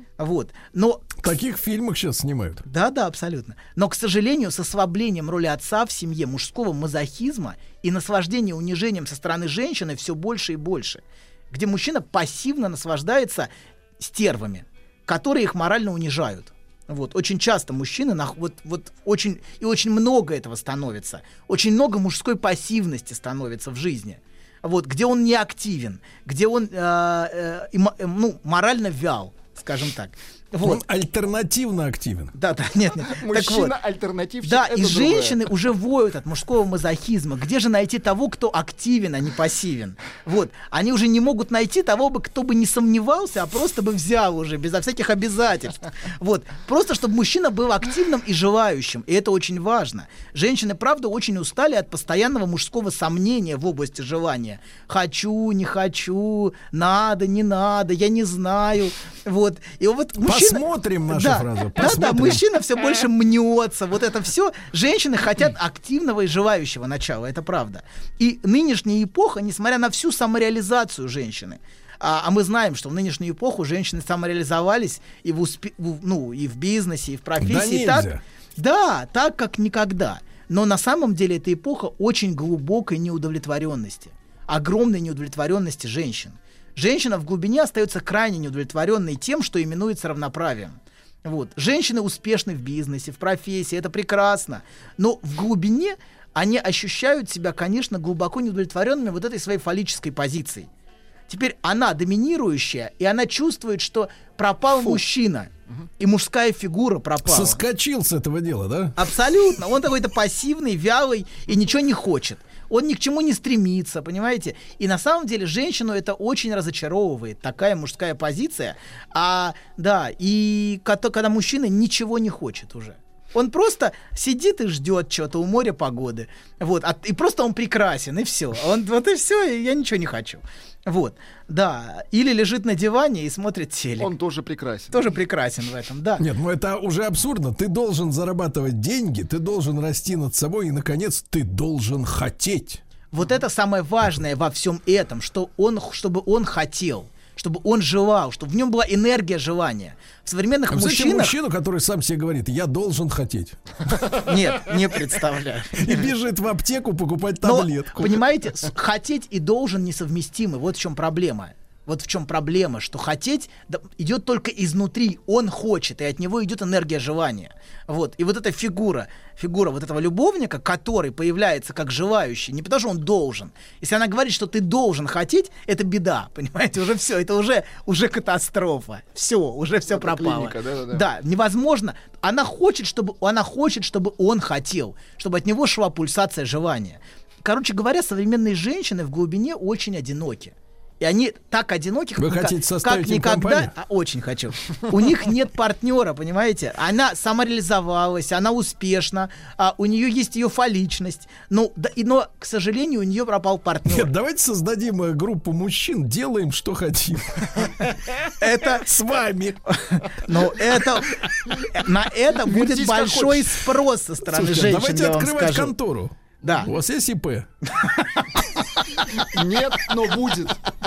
Вот. Но В таких фильмах сейчас снимают. да, да, абсолютно. Но, к сожалению, с ослаблением роли отца в семье, мужского мазохизма и наслаждения унижением со стороны женщины все больше и больше. Где мужчина пассивно наслаждается стервами, которые их морально унижают. Вот. Очень часто мужчины, нах- вот, вот очень, и очень много этого становится. Очень много мужской пассивности становится в жизни. Вот, где он не активен, где он э, э, э, ну, морально вял, скажем так. Он Вот. альтернативно активен. Да, да, нет, нет. Так вот. Мужчина-альтернативщик. Да, и другое. женщины уже воют от мужского мазохизма. Где же найти того, кто активен, а не пассивен? Вот. Они уже не могут найти того, бы, кто бы не сомневался, а просто бы взял уже, безо всяких обязательств. Вот. Просто, чтобы мужчина был активным и желающим. И это очень важно. Женщины, правда, очень устали от постоянного мужского сомнения в области желания. Хочу, не хочу, надо, не надо, я не знаю. Вот. И вот мужчина... Посмотрим наша да, фраза. Да, да, мужчина все больше мнется. Вот это все. Женщины хотят активного и желающего начала. Это правда. И нынешняя эпоха, несмотря на всю самореализацию женщины, а, а мы знаем, что в нынешнюю эпоху женщины самореализовались и в, успе- в- ну, и в бизнесе, и в профессии. Да так, да, так как никогда. Но на самом деле эта эпоха очень глубокой неудовлетворенности. Огромной неудовлетворенности женщин. Женщина в глубине остается крайне неудовлетворенной тем, что именуется равноправием. Вот. Женщины успешны в бизнесе, в профессии, это прекрасно. Но в глубине они ощущают себя, конечно, глубоко неудовлетворенными вот этой своей фаллической позицией. Теперь она доминирующая, и она чувствует, что пропал мужчина, и мужская фигура пропала. Соскочил с этого дела, да? Абсолютно. Он какой-то пассивный, вялый и ничего не хочет. Он ни к чему не стремится, понимаете? И на самом деле женщину это очень разочаровывает, такая мужская позиция. А, да, и кото- когда мужчина ничего не хочет уже. Он просто сидит и ждет что-то у моря погоды. Вот, и просто он прекрасен, и все. Он, вот и все, и я ничего не хочу. Вот, да. Или лежит на диване и смотрит телек. Он тоже прекрасен. тоже прекрасен в этом, да. Нет, ну это уже абсурдно. Ты должен зарабатывать деньги, ты должен расти над собой, и, наконец, ты должен хотеть. Вот это самое важное во всем этом, что он, чтобы он хотел, чтобы он желал, чтобы в нем была энергия желания. В современных А мужчинах мужчину, который сам себе говорит, я должен хотеть. нет, не представляю. И бежит в аптеку покупать Но, таблетку. понимаете, хотеть и должен несовместимы. Вот в чем проблема. Вот в чем проблема, что хотеть да, идет только изнутри, он хочет, и от него идет энергия желания. Вот. И вот эта фигура, фигура вот этого любовника, который появляется как желающий, не потому что он должен. Если она говорит, что ты должен хотеть, это беда, понимаете, уже все, это уже, уже катастрофа. Все, уже все Это пропало. клиника, да-да-да. Да, невозможно. Она хочет, чтобы она хочет, чтобы он хотел, чтобы от него шла пульсация желания. Короче говоря, современные женщины в глубине очень одиноки. И они так одиноки, Вы как, хотите составить как никогда. компанию? А, очень хочу. У них нет партнера, понимаете? Она самореализовалась, она успешна, а у нее есть ее фаличность. Ну, да, и, но, к сожалению, у нее пропал партнер. Нет, давайте создадим э, группу мужчин, делаем, что хотим. Это С вами. Но это на это будет большой спрос со стороны Слушайте, женщин. давайте открывать контору. Да. У вас есть ИП? Нет, но будет.